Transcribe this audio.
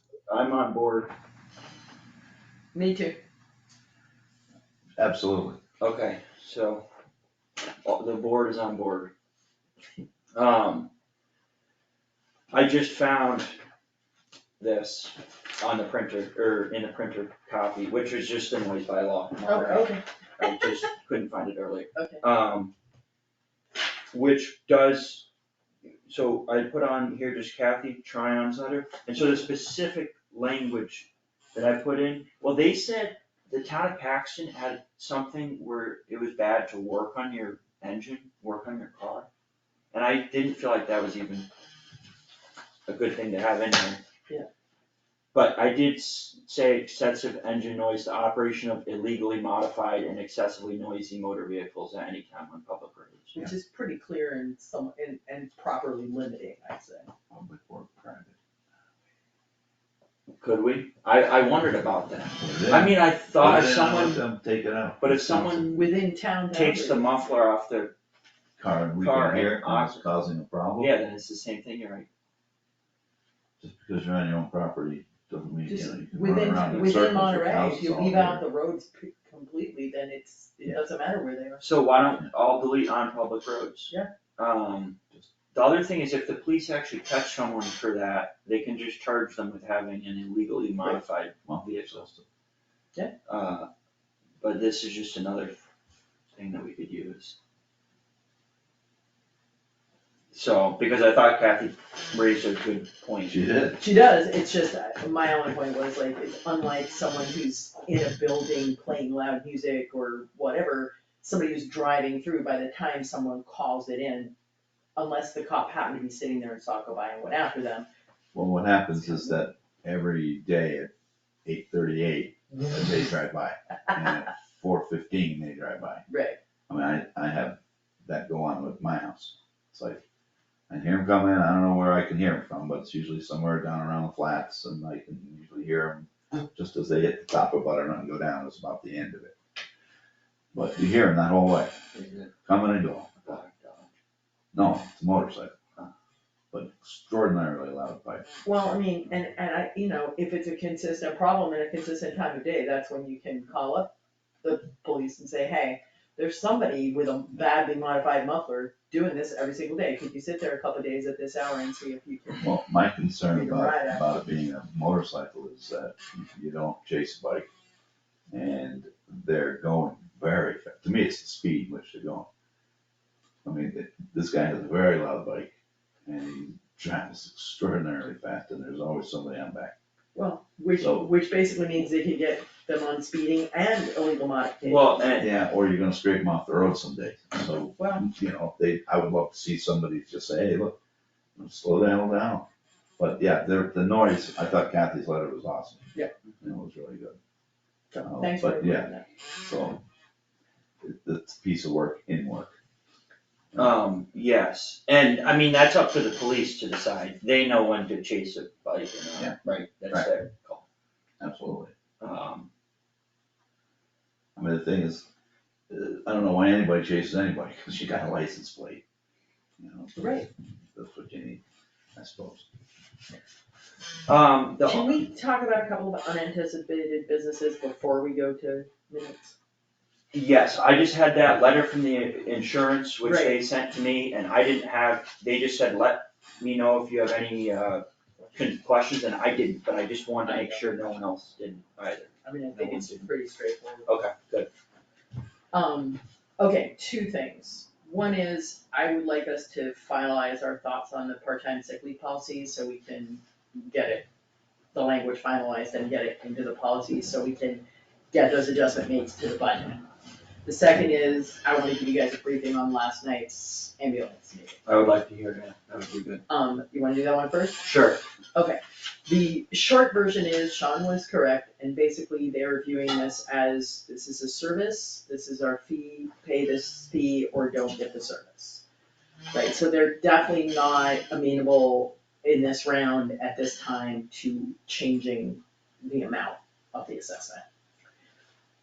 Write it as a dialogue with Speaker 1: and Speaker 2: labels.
Speaker 1: I'm on board.
Speaker 2: Me too.
Speaker 3: Absolutely.
Speaker 1: Okay, so, uh, the board is on board. Um, I just found this on the printer, or in the printer copy, which was just the noise by law.
Speaker 2: Okay,
Speaker 1: I just couldn't find it earlier.
Speaker 2: Okay.
Speaker 1: Um, which does, so I put on here just Kathy Tryon's letter, and so the specific language that I put in, well, they said the town of Paxton had something where it was bad to work on your engine, work on your car. And I didn't feel like that was even a good thing to have in here.
Speaker 2: Yeah.
Speaker 1: But I did s- say excessive engine noise, the operation of illegally modified and excessively noisy motor vehicles at any time on public roads.
Speaker 2: which is pretty clear and some, and, and properly limiting, I'd say.
Speaker 3: Public or private.
Speaker 1: Could we? I, I wondered about that.
Speaker 3: Put it
Speaker 1: I
Speaker 3: in.
Speaker 1: mean, I thought
Speaker 3: Put it
Speaker 1: if
Speaker 3: in and let
Speaker 1: someone,
Speaker 3: them Take it out.
Speaker 1: but if
Speaker 3: Mm.
Speaker 1: someone
Speaker 2: Within town
Speaker 1: takes the
Speaker 2: boundaries.
Speaker 1: muffler off their,
Speaker 3: Car, and we
Speaker 1: Car
Speaker 3: can hear it,
Speaker 1: and
Speaker 3: and it's causing a problem.
Speaker 1: yeah, then it's the same thing, you're right.
Speaker 3: Just because you're on your own property, doesn't mean, you
Speaker 2: Just
Speaker 3: know, you can run around
Speaker 2: Within,
Speaker 3: in circles
Speaker 2: within
Speaker 3: with
Speaker 2: Monterey, if
Speaker 3: houses
Speaker 2: you
Speaker 3: all
Speaker 2: leave
Speaker 3: day.
Speaker 2: out the roads p- completely, then it's, it
Speaker 3: Yeah.
Speaker 2: doesn't matter where they are.
Speaker 1: So why don't all delete on public roads?
Speaker 2: Yeah.
Speaker 1: Um, the other thing is if the police actually catch someone for that, they can just charge them with having an illegally modified
Speaker 3: Well,
Speaker 1: vehicles.
Speaker 3: so-
Speaker 1: Uh, but this is just another thing that we could use. So, because I thought Kathy raised a good point.
Speaker 3: She did.
Speaker 2: She does, it's just, uh, my only point was like, it's unlike someone who's in a building playing loud music or whatever, somebody who's driving through, by the time someone calls it in, unless the cop happened to be sitting there and saw it go by and went after them,
Speaker 3: Well, what happens is that every day at eight thirty-eight, they drive by, and at four fifteen, they drive by.
Speaker 2: right,
Speaker 3: I mean, I, I have that go on with my house. It's like, I hear him coming, I don't know where I can hear him from, but it's usually somewhere down around the flats and I can usually hear him just as they hit the top of Butternut and go down, it's about the end of it. But you hear him that whole way, coming and going. No, it's a motorcycle. But extraordinarily loud pipe.
Speaker 2: well, I mean, and, and I, you know, if it's a consistent problem and a consistent time of day, that's when you can call up the police and say, hey, there's somebody with a badly modified muffler doing this every single day, could you sit there a couple of days at this hour and see if you can
Speaker 3: Well, my
Speaker 2: You
Speaker 3: concern
Speaker 2: can
Speaker 3: about,
Speaker 2: ride it.
Speaker 3: about it being a motorcycle is that you don't chase a bike and they're going very, fa- to me, it's the speed in which they're going. I mean, th- this guy has a very loud bike and he travels extraordinarily fast and there's always somebody on back.
Speaker 2: Well, which,
Speaker 3: So-
Speaker 2: which basically means they could get them on speeding and illegal modification.
Speaker 1: Well, and,
Speaker 3: Yeah, or you're gonna scrape them off the road someday, so,
Speaker 2: Well,
Speaker 3: you know, they, I would love to see somebody just say, hey, look, slow down, down. But yeah, the, the noise, I thought Kathy's letter was awesome.
Speaker 2: Yeah.
Speaker 3: And it was really good. Uh,
Speaker 2: thanks for
Speaker 3: But yeah,
Speaker 2: bringing that.
Speaker 3: so, it- it's a piece of work in work.
Speaker 1: um, yes, and I mean, that's up to the police to decide. They know when to chase a bike or
Speaker 3: Yeah.
Speaker 1: not, right? That's
Speaker 3: Right.
Speaker 1: their call.
Speaker 3: Absolutely.
Speaker 1: Um,
Speaker 3: I mean, the thing is, uh, I don't know why anybody chases anybody, because you got a license plate. You know,
Speaker 2: Right.
Speaker 3: that's what you need, I suppose.
Speaker 1: um, the.
Speaker 2: Can we talk about a couple of unanticipated businesses before we go to minutes?
Speaker 1: Yes, I just had that letter from the insurance, which they sent to me, and I didn't have, they just said, let me know if you have any, uh, con- questions, and I didn't, but I just wanted to make sure no one else didn't either.
Speaker 2: I mean, I think it's pretty straightforward.
Speaker 1: Okay, good.
Speaker 2: Um, okay, two things. One is, I would like us to finalize our thoughts on the part-time sick leave policy, so we can get it, the language finalized and get it into the policy, so we can get those adjustment made to the budget. The second is, I wanna give you guys a briefing on last night's ambulance meeting.
Speaker 1: I would like to hear that, that would be good.
Speaker 2: Um, you wanna do that one first?
Speaker 1: Sure,
Speaker 2: The short version is Sean was correct, and basically they are viewing this as, this is a service, this is our fee, pay this fee or don't get the service. Right, so they're definitely not amenable in this round at this time to changing the amount of the assessment.